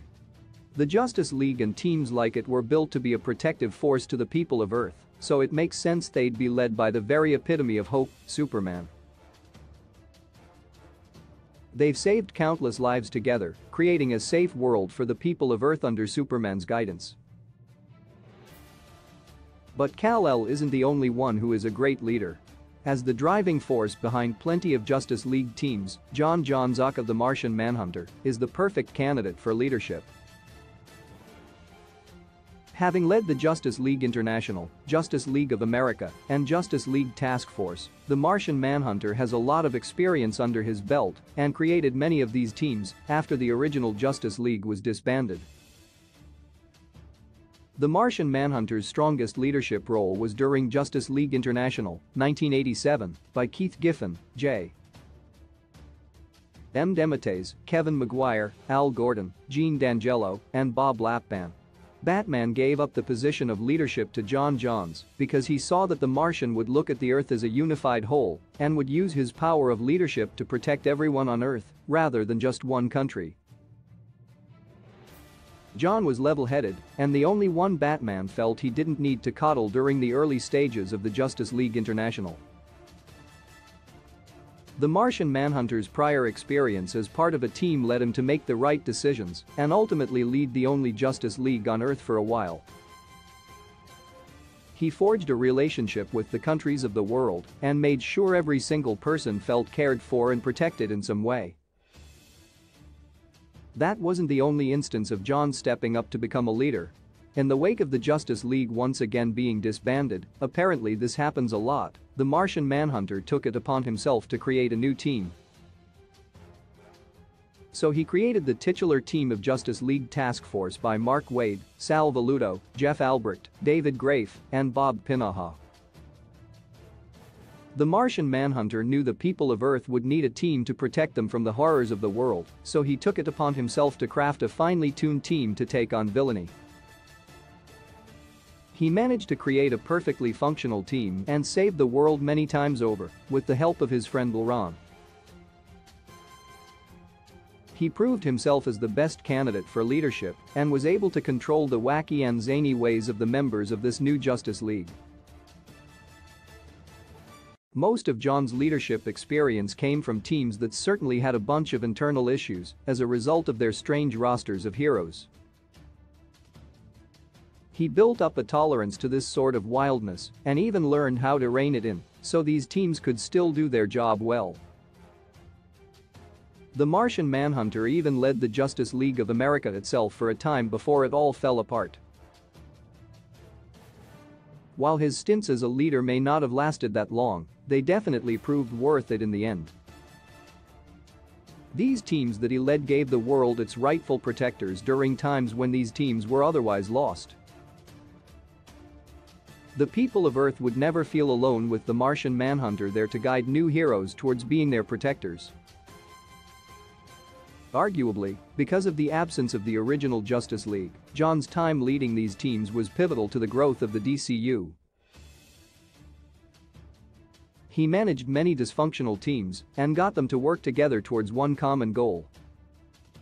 The Justice League and teams like it were built to be a protective force to the people of Earth, so it makes sense they'd be led by the very epitome of hope, Superman. They've saved countless lives together, creating a safe world for the people of Earth under Superman's guidance. But Kal-El isn't the only one who is a great leader. As the driving force behind plenty of Justice League teams, J'onn J'onn J'onzz of the Martian Manhunter is the perfect candidate for leadership. Having led the Justice League International, Justice League of America, and Justice League Task Force, the Martian Manhunter has a lot of experience under his belt and created many of these teams after the original Justice League was disbanded. The Martian Manhunter's strongest leadership role was during Justice League International, 1987, by Keith Giffen, J. M. DeMatteis, Kevin Maguire, Al Gordon, Gene D'Angelo, and Bob Lappan. Batman gave up the position of leadership to J'onn J'onzz because he saw that the Martian would look at the Earth as a unified whole and would use his power of leadership to protect everyone on Earth rather than just one country. J'onn was level-headed and the only one Batman felt he didn't need to coddle during the early stages of the Justice League International. The Martian Manhunter's prior experience as part of a team led him to make the right decisions and ultimately lead the only Justice League on Earth for a while. He forged a relationship with the countries of the world and made sure every single person felt cared for and protected in some way. That wasn't the only instance of J'onn stepping up to become a leader. In the wake of the Justice League once again being disbanded, apparently this happens a lot, the Martian Manhunter took it upon himself to create a new team. So he created the titular team of Justice League Task Force by Mark Waid, Sal Velluto, Jeff Albrecht, David Grafe, and Bob Pinaha. The Martian Manhunter knew the people of Earth would need a team to protect them from the horrors of the world, so he took it upon himself to craft a finely tuned team to take on villainy. He managed to create a perfectly functional team and save the world many times over with the help of his friend Laurent. He proved himself as the best candidate for leadership and was able to control the wacky and zany ways of the members of this new Justice League. Most of J'onn's leadership experience came from teams that certainly had a bunch of internal issues as a result of their strange rosters of heroes. He built up a tolerance to this sort of wildness and even learned how to rein it in so these teams could still do their job well. The Martian Manhunter even led the Justice League of America itself for a time before it all fell apart. While his stints as a leader may not have lasted that long, they definitely proved worth it in the end. These teams that he led gave the world its rightful protectors during times when these teams were otherwise lost. The people of Earth would never feel alone with the Martian Manhunter there to guide new heroes towards being their protectors. Arguably, because of the absence of the original Justice League, J'onn's time leading these teams was pivotal to the growth of the DCU. He managed many dysfunctional teams and got them to work together towards one common goal,